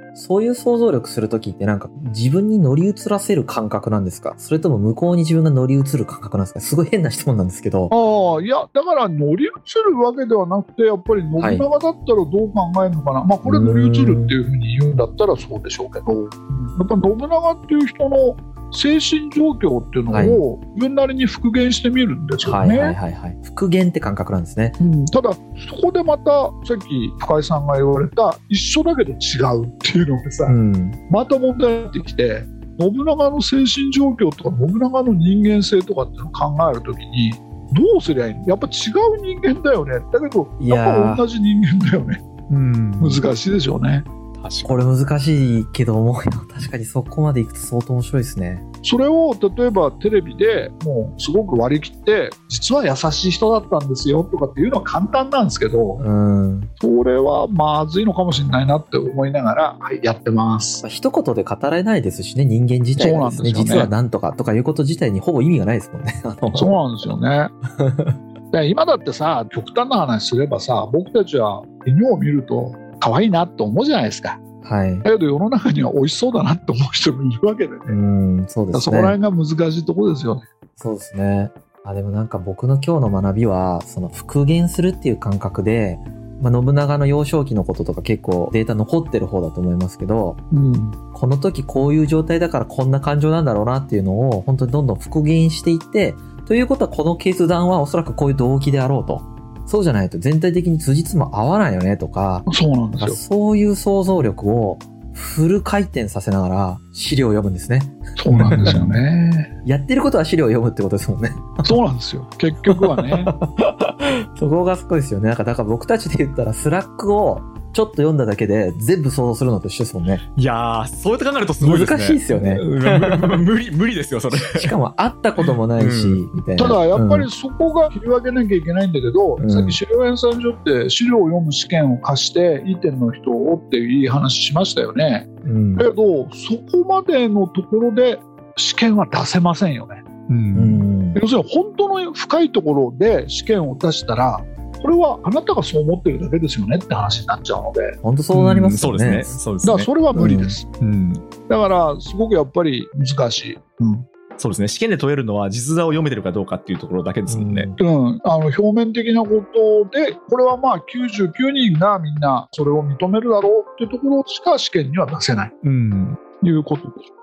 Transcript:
そういう想像力するときってなんか自分に乗り移らせる感覚なんですか？それとも向こうに自分が乗り移る感覚なんですか？すごい変な質問なんですけど。ああ、いや、だから乗り移るわけではなくて、やっぱり信長だったらどう考えるのかな。はい、まあこれ乗り移るっていうふうに言うんだったらそうでしょうけど、やっぱ信長っていう人の精神状況っていうのを自分なりに復元してみるんですよね。はいはいはい、復元って感覚なんですね、うん、ただそこでまたさっき深井さんが言われた一緒だけど違うっていうのがさ、うん、また問題になってきて信長の精神状況とか信長の人間性とかっていうのを考えるときにどうすりゃいいの？やっぱ違う人間だよね。だけどやっぱ同じ人間だよね。うん、難しいでしょうね。これ難しいけど思うよ。確かにそこまでいくと相当面白いですね。それを例えばテレビでもうすごく割り切って実は優しい人だったんですよとかっていうのは簡単なんですけど、うん、それはまずいのかもしれないなって思いながら、はい、やってます。一言で語れないですしね、人間自体がですね、すね実は何とかとかいうこと自体にほぼ意味がないですもんね。そうなんですよね。で今だってさ極端な話すればさ僕たちは犬を見ると可愛いなと思うじゃないですか。はい、だけど世の中には美味しそうだなって思う人もいるわけでね。うんそうですねそこら辺が難しいところですよね。そうですね。あでもなんか僕の今日の学びはその復元するっていう感覚で、まあ、信長の幼少期のこととか結構データ残ってる方だと思いますけど、うん、この時こういう状態だからこんな感情なんだろうなっていうのを本当にどんどん復元していってということはこの決断はおそらくこういう動機であろうと。そうじゃないと全体的に辻褄合わないよねとか、そうなんですよ。そういう想像力をフル回転させながら資料を読むんですね。そうなんですよね。やってることは資料を読むってことですもんね。そうなんですよ。結局はね。そこがすごいですよね。なんか、だから僕たちで言ったらスラックをちょっと読んだだけで全部想像するのと一緒ですもんね。いやー、そうやって考えるとすごいですね。難しいですよね。無理、無理ですよ、それ。しかも会ったこともないし、うん、みたいな。ただ、やっぱりそこが切り分けなきゃいけないんだけど、うん、さっき資料編纂所って資料を読む試験を貸して、いい点の人をっていういい話しましたよね。うん、だけど、そこまでのところで試験は出せませんよね。うん、要するに本当の深いところで試験を出したらこれはあなたがそう思ってるだけですよねって話になっちゃうので本当そうなりますね、そうですねそうですねだからそれは無理です、うん、だからすごくやっぱり難しい、うんそうですね。試験で問えるのは実座を読めてるかどうかっていうところだけですもんね。うん。あの、表面的なことで、これはまあ99人がみんなそれを認めるだろうっていうところしか試験には出せない。うん。いうことです。